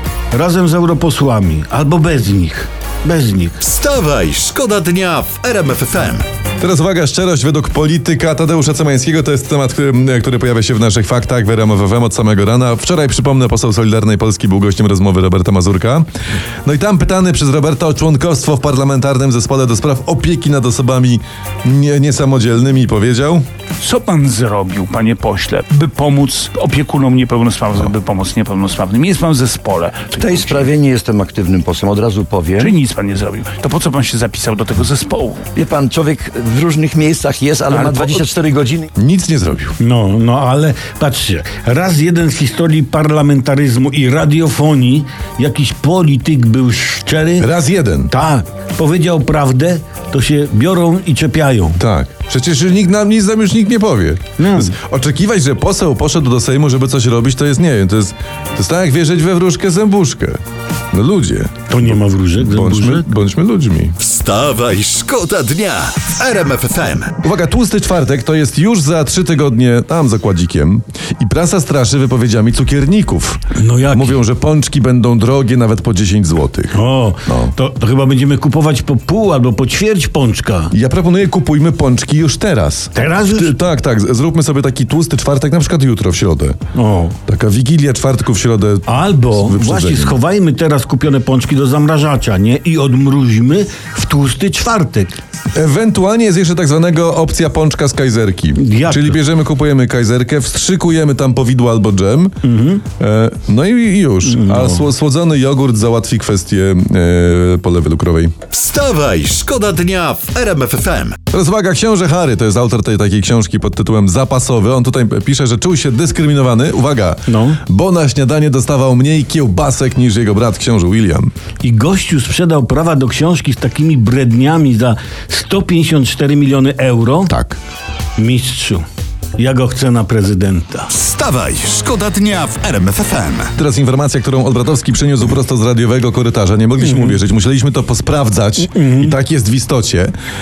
Razem z europosłami, albo bez nich. Bez nich. Wstawaj, szkoda dnia w RMF FM. Teraz uwaga, szczerość według polityka Tadeusza Cymańskiego to jest temat, który, e, który pojawia się w naszych faktach w RMF FM od samego rana. Wczoraj, przypomnę, poseł Solidarnej Polski był gościem rozmowy Roberta Mazurka. No i tam pytany przez Roberta o członkostwo w parlamentarnym zespole do spraw opieki nad osobami nie, niesamodzielnymi powiedział... Co pan zrobił, panie pośle, by pomóc opiekunom niepełnosprawnym, by pomóc niepełnosprawnym? Jest pan w zespole. W tej sprawie nie jestem aktywnym posłem, od razu powiem. Czy nic pan nie zrobił? To po co pan się zapisał do tego zespołu? Wie pan, człowiek w różnych miejscach jest, ale, Ale ma po- 24 godziny. Nic nie zrobił. No, no ale patrzcie, raz jeden z historii parlamentaryzmu i radiofonii jakiś polityk był szczery. Raz jeden. Tak, powiedział prawdę, to się biorą i czepiają. Tak. Przecież nikt nam nic nam już nikt nie powie. No. Z- Oczekiwać, że poseł poszedł do Sejmu, żeby coś robić, to jest nie wiem, to jest, to jest tak jak wierzyć we wróżkę zębuszkę. No ludzie, To nie ma wróżek, bądźmy, zębuszek? bądźmy ludźmi. Wstawaj, szkoda dnia w RMF FM. Uwaga, tłusty czwartek to jest już za trzy tygodnie tam za kładzikiem i prasa straszy wypowiedziami cukierników. No jak? Mówią, że pączki będą drogie nawet po 10 zł. O, No. to, to chyba będziemy kupować po pół albo po ćwierć pączka. Ja proponuję kupujmy pączki już teraz. Teraz już? Ty, tak, tak, z- zróbmy sobie taki tłusty czwartek, na przykład jutro w środę. O. Taka wigilia czwartku w środę. Albo wyprzedzeniem. właśnie schowajmy teraz kupione pączki do zamrażacza, nie? I odmróźmy w tłusty czwartek. Ewentualnie jest jeszcze tak zwanego opcja pączka z kajzerki. Jak Czyli to? bierzemy, kupujemy kajzerkę, wstrzykujemy tam powidło albo dżem. Mhm. E, no i, i już. A sło, słodzony jogurt załatwi kwestię e, polewy lukrowej. Wstawaj, szkoda dnia w RMF FM. Teraz uwaga, książę Harry to jest autor tej takiej książki pod tytułem Zapasowy. On tutaj pisze, że czuł się dyskryminowany. Uwaga, No. bo na śniadanie dostawał mniej kiełbasek niż jego brat książę William. I gościu sprzedał prawa do książki z takimi bredniami za 154 miliony euro. Tak. Mistrzu, ja go chcę na prezydenta. Wstawaj, szkoda dnia w RMF FM. Teraz informacja, którą Odbratowski przyniósł prosto z radiowego korytarza. Nie mogliśmy Mhm. uwierzyć, musieliśmy to posprawdzać i tak jest w istocie.